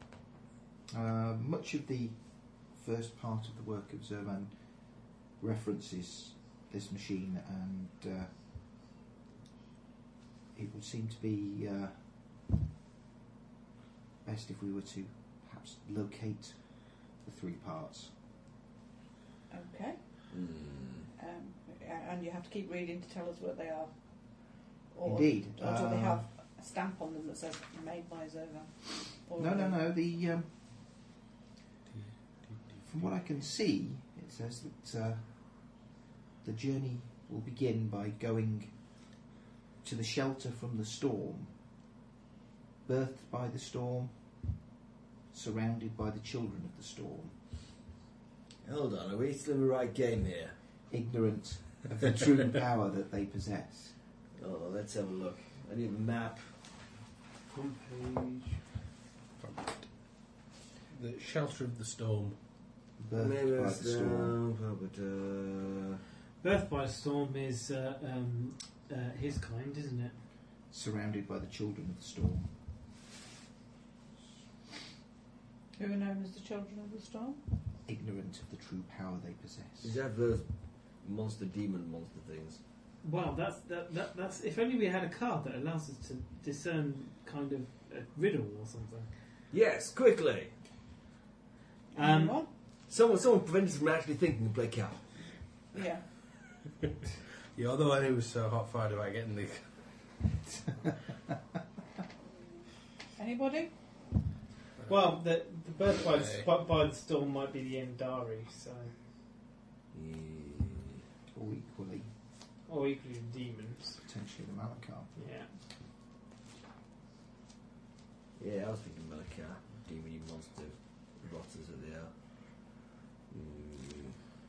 Okay. Uh, much of the first part of the work of Zervan references this machine, and uh, it would seem to be uh, best if we were to perhaps locate the three parts. Okay. Um, a- and you have to keep reading to tell us what they are. Or, Indeed. Or do they Um, have a stamp on them that says made by Zervan? Or No, no, no. The um, from what I can see, it says that uh, the journey will begin by going to the shelter from the storm, birthed by the storm, surrounded by the children of the storm, Hold on, are we still in the right game here? ignorant of the true power that they possess. Oh, let's have a look. I need a map. Front page. the shelter of the storm. Birthed Maybe by it's Uh, the storm. down, probably, uh, Birth by Storm is uh, um, uh, his kind, isn't it? Surrounded by the children of the storm. Who are known as the Children of the Storm? Ignorant of the true power they possess. Is that those monster demon monster things? Wow, that's that, that that's. If only we had a card that allows us to discern kind of a riddle or something. Yes, quickly! Um, Anyone? Someone, someone prevented us from actually thinking to play cow. Yeah. You're the one who was so hot fired about getting the. uh, Anybody? well, the, the Birth by, Okay. by, by the Storm might be the Endari, so Or equally, or equally the demons. potentially the Malachar. Yeah. Yeah, I was thinking about a cat. Demony monster rotters that they are. Mm.